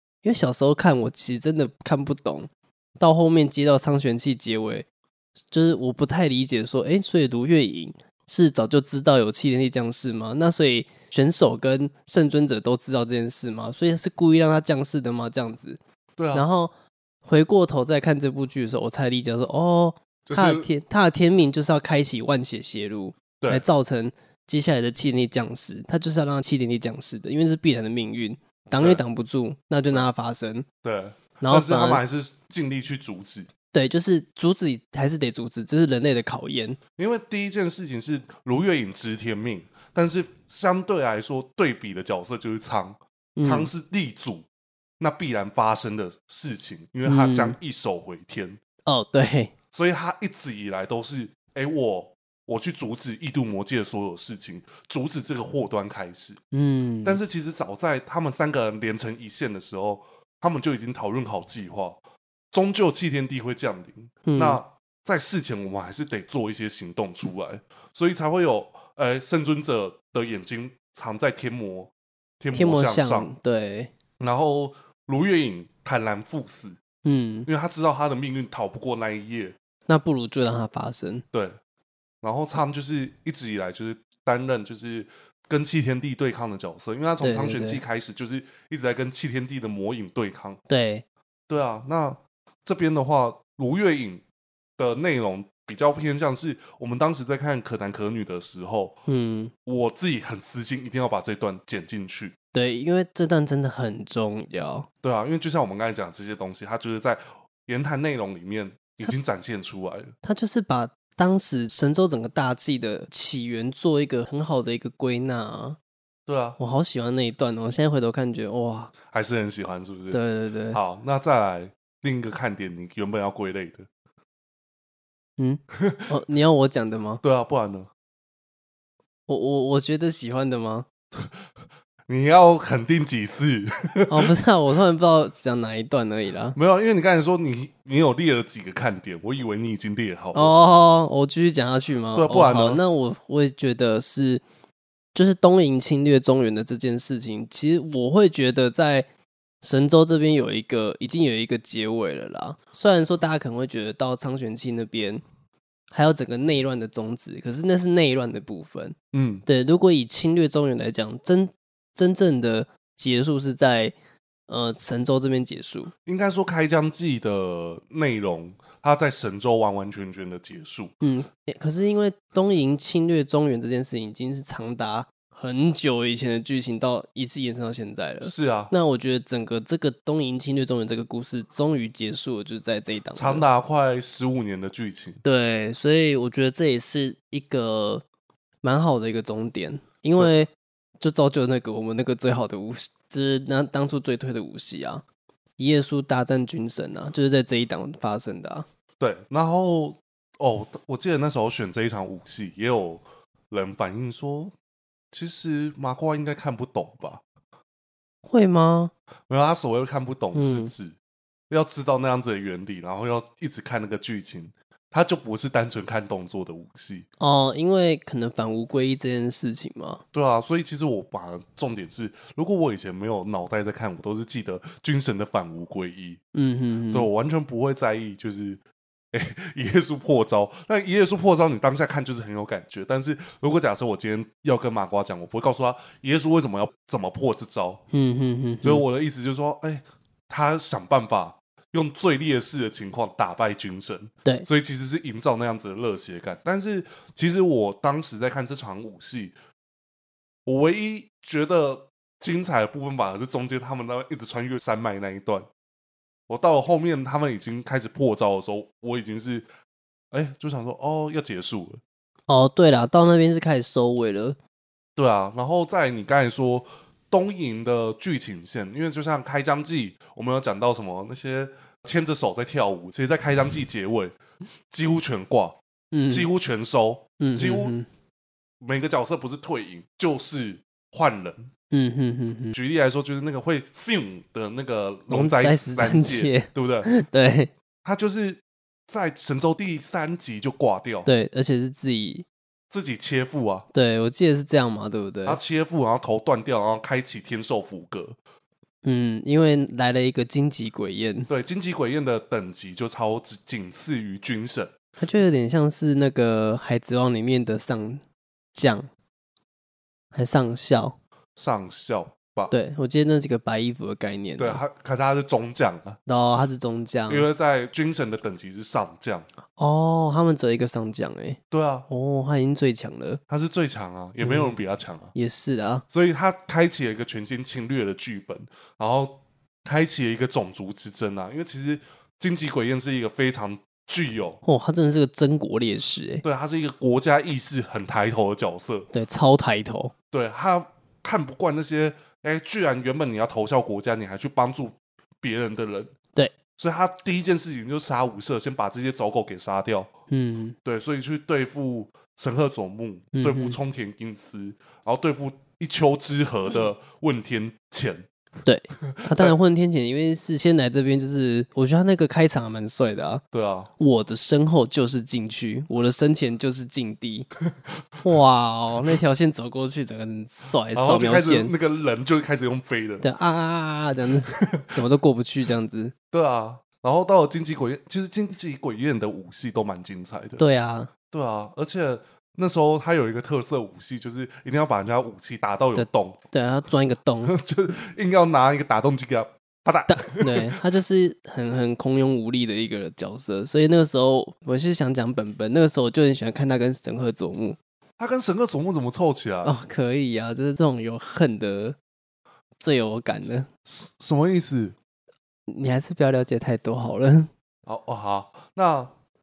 因为小时候看我其实真的看不懂，到后面接到苍玄气结尾，就是我不太理解说，哎，所以卢月影是早就知道有气天地降世吗？那所以选手跟圣尊者都知道这件事吗？所以是故意让他降世的吗？这样子。对啊，然后回过头再看这部剧的时候，我才理解说，哦，就他的是天他的天命就是要开启万血邪路，来对造成接下来的气力降世，他就是要让气力降世的，因为是必然的命运，挡也对挡不住，那就让它发生。对，然后但是反他们而还是尽力去阻止，对，就是阻止还是得阻止，这是人类的考验。因为第一件事情是卢月影知天命，但是相对来说对比的角色就是苍，苍嗯，是立祖，那必然发生的事情，因为他嗯将一手回天，哦，对，所以他一直以来都是，哎，我我去阻止异度魔界的所有事情，阻止这个祸端开始。嗯，但是是其实早在他们三个人连成一线的时候，他们就已经讨论好计划，终究弃天地会降临。嗯那在事前，我们还是得做一些行动出来，所以才会有呃圣尊者的眼睛藏在天魔天天魔像像上，，对，然后卢月影坦然赴死，嗯，因为他知道他的命运逃不过那一夜。那不如就让它发生。对，然后他们就是一直以来就是担任就是跟弃天地对抗的角色，因为他从对对苍玄对气开始就是一直在跟弃天地的魔影对抗。对，对啊，那这边的话，卢月影的内容比较偏向是我们当时在看《可男可女》的时候，嗯，我自己很私心，一定要把这段剪进去。对，因为这段真的很重要。对啊，因为就像我们刚才讲这些东西，它就是在言谈内容里面已经展现出 来了。他就是把当时神州整个大计的起源做一个很好的一个归纳啊、对啊，我好喜欢那一段哦！我现在回头看，觉得哇，还是很喜欢，是不是？对。对对，好，那再来另一个看点，你原本要归类的，嗯，哦，你要我讲的吗？对啊，不然呢？我我我觉得喜欢的吗？你要肯定几次？ 哦，不是啊，我突然不知道讲哪一段而已啦。没有，因为你刚才说你你有列了几个看点，我以为你已经列好了。哦，我继续讲下去吗？对啊哦不然呢好那我我也觉得是，就是东瀛侵略中原的这件事情，其实我会觉得在神州这边有一个已经有一个结尾了啦。虽然说大家可能会觉得到苍玄期那边还有整个内乱的宗旨，可是那是内乱的部分。嗯，对，如果以侵略中原来讲，真真正的结束是在呃神州这边结束。应该说《开疆记》的内容，它在神州完完全全的结束。嗯，诶可是因为东瀛侵略中原这件事情已经是长达很久以前的剧情，到一次延伸到现在了。是啊，呃那我觉得整个这个东瀛侵略中原这个故事终于结束了，就是在这一档长达快十五年的剧情。对，所以我觉得这也是一个蛮好的一个终点，因为就造就那个我们那个最好的武，就是那当初最推的武戏啊，一页书大战军神啊，就是在这一档发生的啊。对，然后哦，我记得那时候选这一场武戏，也有人反映说，其实麻瓜应该看不懂吧？会吗？没有，他所谓看不懂是嗯指、要知道那样子的原理，然后要一直看那个剧情，他就不是单纯看动作的武戏。哦，因为可能反无归一这件事情嘛，对啊，所以其实我把重点是，如果我以前没有脑袋在看，我都是记得军神的反无归一，嗯哼对哼，我完全不会在意，就是。哎、一页书破招，那一页书破招，你当下看就是很有感觉。但是如果假设我今天要跟麻瓜讲，我不会告诉他一页书为什么要怎么破这招，嗯哼哼，所以我的意思就是说，哎、他想办法用最劣势的情况打败军神，对所以其实是营造那样子的热血感。但是其实我当时在看这场武戏，我唯一觉得精彩的部分反而是中间他们那一直穿越山脉那一段。我到了后面他们已经开始破招的时候，我已经是哎、就想说哦要结束了。哦，对啦，到那边是开始收尾了，对啊，然后在你刚才说东瀛的剧情线，因为就像《开疆记》，我们有讲到什么那些牵着手在跳舞，其实，在《开疆记》结尾几乎全挂，嗯，几乎全收，嗯几乎哼哼每个角色不是退隐就是换人。嗯哼哼哼，举例来说，就是那个会 sing 的那个龙龙仔仔十十三三界界，对不对？对他就是在神州第三集就挂掉，对，而且是自己，自己切腹啊，对我记得是这样嘛，对不对然？后切腹，然后头断掉，然后开启天寿符格。嗯，因为来了一个荆棘鬼宴，对，荆棘鬼宴的等级就超只仅次于军神，它就有点像是那个《海贼王》里面的上将，还上校，上校吧？对我记得那几个白衣服的概念啊，对，他可是他是中将啊，然后他是中将，因为在军神的等级是上将。哦，他们只有一个上将，哎，对啊，哦，他已经最强了，他是最强啊，也没有人比他强啊，也是啊，所以他开启了一个全新侵略的剧本，然后开启了一个种族之争啊。因为其实荆棘鬼宴是一个非常具有哦，他真的是个真国烈士，哎，对，他啊是一个国家意识很抬头的角色，对，超抬头，对他看不惯那些，哎，居然原本你要投效国家，你还去帮助别人的人，对，所以他第一件事情就是杀无赦，先把这些走狗给杀掉，嗯对，所以去对付神鹤佐木，嗯哼对付冲田英司，然后对付一丘之貉 的问天谴，，对， 他当然混天谴，因为是先来这边，就是我觉得他那个开场还蛮帅的啊。对啊，我的身后就是禁区，我的身前就是 禁地。哇哦，那条线走过去，整个很帅，然扫后就描开始线，那个人就开始用飞的，对啊啊啊啊，这样子 怎么都过不去，这样子。对啊，然后到了荆棘鬼，其实荆棘鬼宴的武戏都蛮精彩的，对啊，对啊，而且那时候他有一个特色武器，就是一定要把人家武器打到有对洞，对啊，他钻一个洞，就是硬要拿一个打洞机给他啪嗒。 对他就是很很空庸无力的一个角色，所以那个时候我是想讲本本，那个时候我就很喜欢看他跟神鹤佐木他跟神鹤佐木怎么凑起来？哦，可以啊，就是这种有恨的最有感的，什什么意思？你还是不要了解太多好了。 哦哦好，那